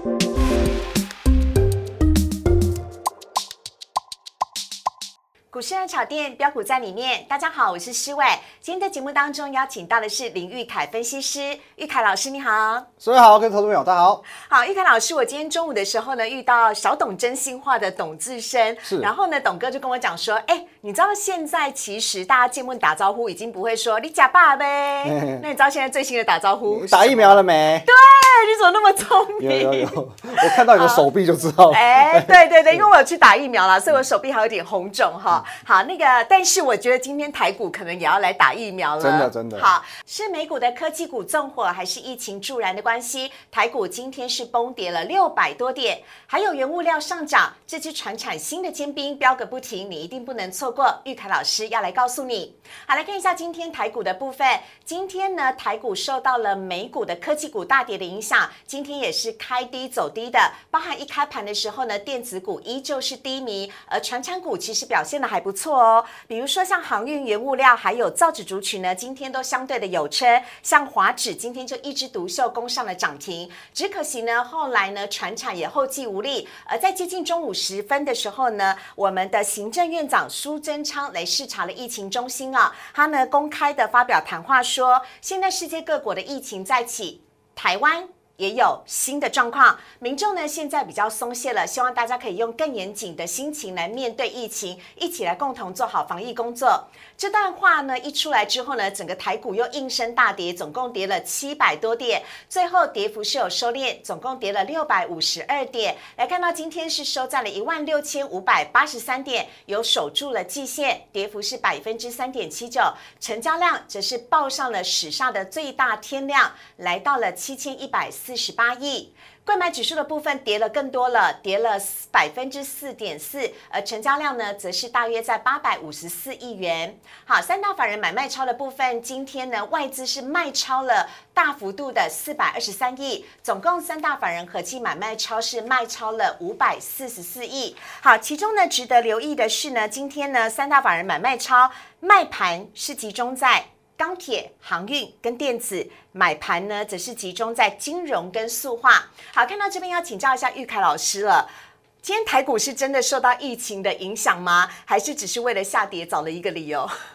股市热炒店标股在里面，大家好，我是施伟。今天在节目当中邀请到的是林玉凯分析师，玉凯老师你好，所位好，各位投资朋友大家好。好，玉凯老师，我今天中午的时候呢，遇到小董真心话的董志生，是然后呢，董哥就跟我讲说，哎，你知道现在其实大家见面打招呼已经不会说你假爸呗，那你知道现在最新的打招呼你打疫苗了没？对，你怎么那么聪明？有有有，我看到你的手臂就知道了。哎，对对对，因为我有去打疫苗了，所以我手臂还有点红肿哈。好，那个，但是我觉得今天台股可能也要来打疫苗了，真的真的好，是美股的科技股纵火，还是疫情助燃的关系？台股今天是崩跌了六百多点，还有原物料上涨，这支船产新的尖兵飙个不停，你一定不能错过。玉凯老师要来告诉你。好，来看一下今天台股的部分。今天呢，台股受到了美股的科技股大跌的影响，今天也是开低走低的，包含一开盘的时候呢，电子股依旧是低迷，而船产股其实表现的还不错哦。比如说像航运、原物料还有造纸族群呢，今天都相对的有车，像华指今天就一枝独秀攻上了涨停，只可惜呢，后来呢，船产也后继无力。而在接近中午时分的时候呢，我们的行政院长苏曾昌来视察了疫情中心啊，他呢公开的发表谈话说，现在世界各国的疫情再起，台湾。也有新的状况，民众呢现在比较松懈了，希望大家可以用更严谨的心情来面对疫情，一起来共同做好防疫工作。这段话呢一出来之后呢，整个台股又应声大跌，总共跌了七百多点，最后跌幅是有收敛，总共跌了六百五十二点。来看到今天是收在了一万六千五百八十三点，有守住了季线，跌幅是百分之三点七九，成交量则是报上了史上的最大天量，来到了七千一百四十八亿。购买指数的部分跌了更多了，跌了百分之四点四，而成交量呢，则是大约在八百五十四亿元。好，三大法人买卖超的部分，今天呢，外资是卖超了大幅度的四百二十三亿，总共三大法人合计买卖超是卖超了五百四十四亿。好，其中呢，值得留意的是呢，今天呢，三大法人买卖超卖盘是集中在。钢铁、航运跟电子买盘呢，则是集中在金融跟塑化。好，看到这边要请教一下玉凯老师了。今天台股是真的受到疫情的影响吗？还是只是为了下跌找了一个理由？